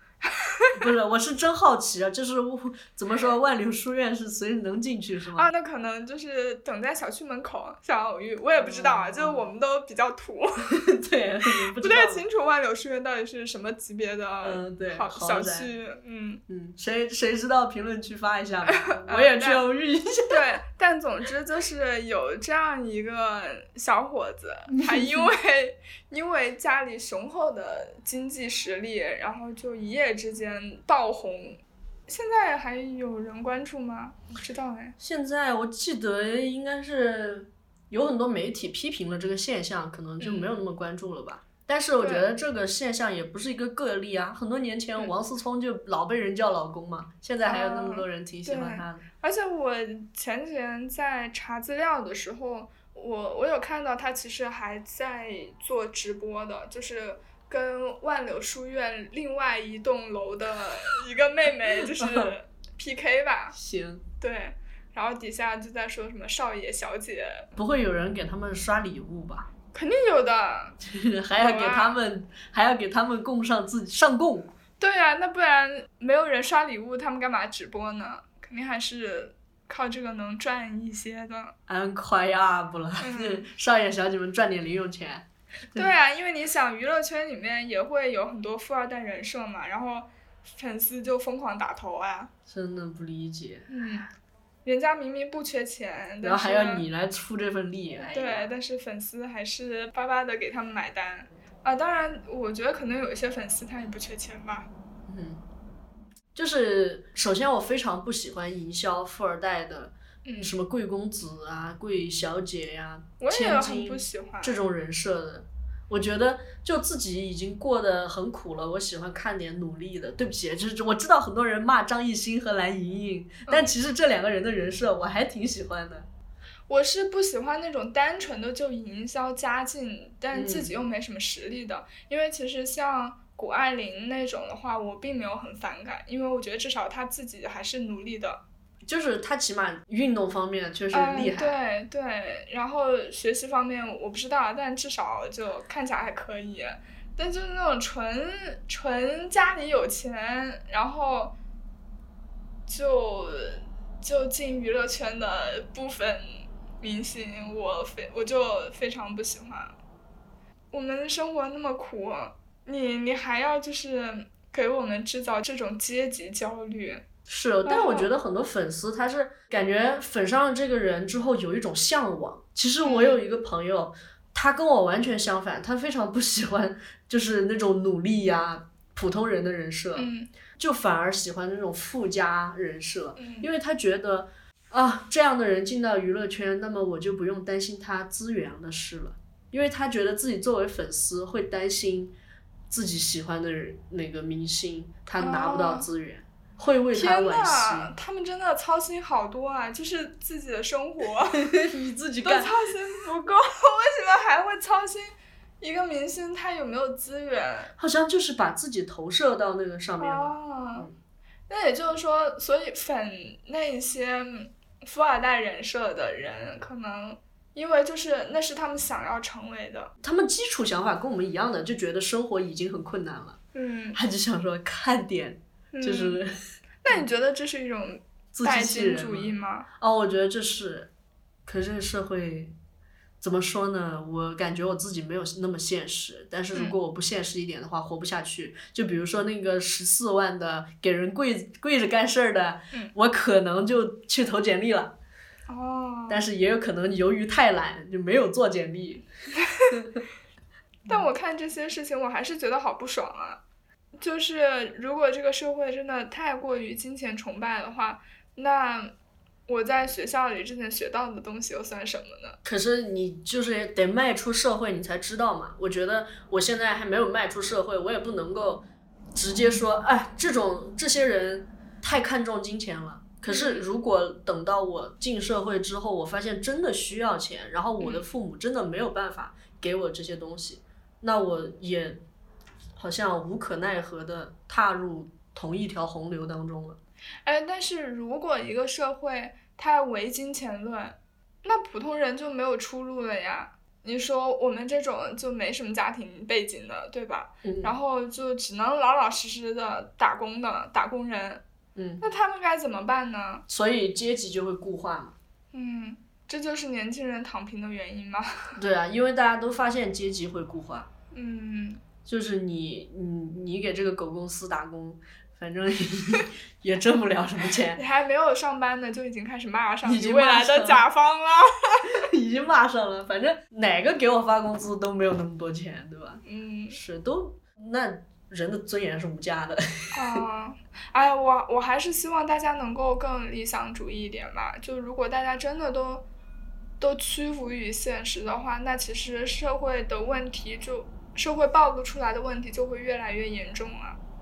不是，我是真好奇啊，就是我怎么说，万柳书院是随时能进去是吗？啊，那可能就是等在小区门口想偶遇，我也不知道啊，嗯就是我们都比较土， 对，也不不知太道。清楚万柳书院到底是什么级别的嗯对好豪小宅区，嗯，嗯，谁谁知道？评论区发一下 吧，我也去那偶遇一下。 对。但总之就是有这样一个小伙子，他因为因为家里雄厚的经济实力，然后就一夜之间爆红。现在还有人关注吗？不知道哎。现在我记得应该是有很多媒体批评了这个现象，可能就没有那么关注了吧。但是我觉得这个现象也不是一个个例啊，很多年前对王思聪就老被人叫老公嘛，现在还有那么啊多人挺喜对欢他的。而且我前几天在查资料的时候，我我有看到他其实还在做直播的，就是跟万柳书院另外一栋楼的一个妹妹就是 PK 吧，行，对，然后底下就在说什么少爷小姐，不会有人给他们刷礼物吧？ 肯定有的，还要有给啊他们，还要给他们供上自己上供。对呀、那不然没有人刷礼物，他们干嘛直播呢？肯定还是靠这个能赚一些的。俺快呀不了，嗯 少爷小姐们赚点零用钱。对啊，因为你想娱乐圈里面也会有很多富二代人设嘛，然后粉丝就疯狂打头啊，真的不理解，嗯，人家明明不缺钱，然后但还是要你来出这份力，哎呀对，但是粉丝还是巴巴的给他们买单啊。当然，我觉得可能有一些粉丝他也不缺钱吧，嗯，就是首先我非常不喜欢营销富二代的嗯，什么贵公子啊、贵小姐呀、我也千很金不喜欢，这种人设的。我觉得就自己已经过得很苦了，我喜欢看点努力的。对不起，就是我知道很多人骂张艺兴和蓝盈莹，嗯但其实这两个人的人设我还挺喜欢的。我是不喜欢那种单纯的就营销家境，但嗯自己又没什么实力的。因为其实像谷爱凌那种的话，我并没有很反感，因为我觉得至少她自己还是努力的。就是他起码运动方面确实嗯，厉害，对对。然后学习方面我不知道，但至少就看起来还可以。但就是那种纯纯家里有钱，然后就就进娱乐圈的部分明星，我非我就非常不喜欢。我们生活那么苦，你你还要就是给我们制造这种阶级焦虑，是，但然我后觉得很多粉丝他是感觉粉上了这个人之后有一种向往。其实我有一个朋友，他跟我完全相反，他非常不喜欢就是那种努力呀、普通人的人设，嗯就反而喜欢那种富家人设，嗯因为他觉得啊这样的人进到娱乐圈，那么我就不用担心他资源的事了，因为他觉得自己作为粉丝会担心自己喜欢的人那个明星他拿不到哦资源。会为他天惋惜，呐，他们真的操心好多啊！就是自己的生 活 你自己都干操。心不够， 为什么还会操心一个明星他有没有资源好像就是把自己投射到那个上面了。啊嗯？那也就是说，所以粉那些富二代人设的人，可能因为就是那是他们想要成为的，他们基础想法跟我们一样的，就觉得生活已经很困难了，嗯，他就想说看点，就嗯。是那你觉得这是一种自拜欺欺金主义人嘛。吗？哦，我觉得这是，可是这个社会怎么说呢？我感觉我自己没有那么现实，但是如嗯果我不现实一点的话，活不下去。就比如说那个十四万的给人跪跪着干事儿的，嗯我可能就去投简历了，哦，但是也有可能由于太懒就没有做简历。但我看这些事情，我还是觉得好不爽啊！就是如果这个社会真的太过于金钱崇拜的话，那我在学校里之前学到的东西又算什么呢？可是你就是得迈出社会，你才知道嘛。我觉得我现在还没有迈出社会，我也不能够直接说，哎，这种这些人太看重金钱了。可是如果等到我进社会之后，我发现真的需要钱，然后我嗯的父母真的没有办法给我这些东西，那我也好像无可奈何的踏入同一条洪流当中了。哎，但是如果一个社会它唯金钱论，那普通人就没有出路了呀。你说我们这种就没什么家庭背景的，对吧？嗯然后就只能老老实实的打工的打工人，嗯，那他们该怎么办呢？所以阶级就会固化嘛。嗯，这就是年轻人躺平的原因吗？ 对啊，因为大家都发现阶级会固化，嗯，就是你你你给这个狗公司打工，反正 也挣不了什么钱， 你还没有上班呢，就已经开始骂上已你经未骂来上的了甲方 了。已经骂上了。反正哪个给我发工资都没有那么多钱，对吧？嗯是都那人的尊严是无价的。 啊，哎呀，我我还是希望大家能够更理想主义一点吧。就如果大家真的都都屈服于现实的话，那其实社会的问题就社会暴露出来的问题就会越来越严重了，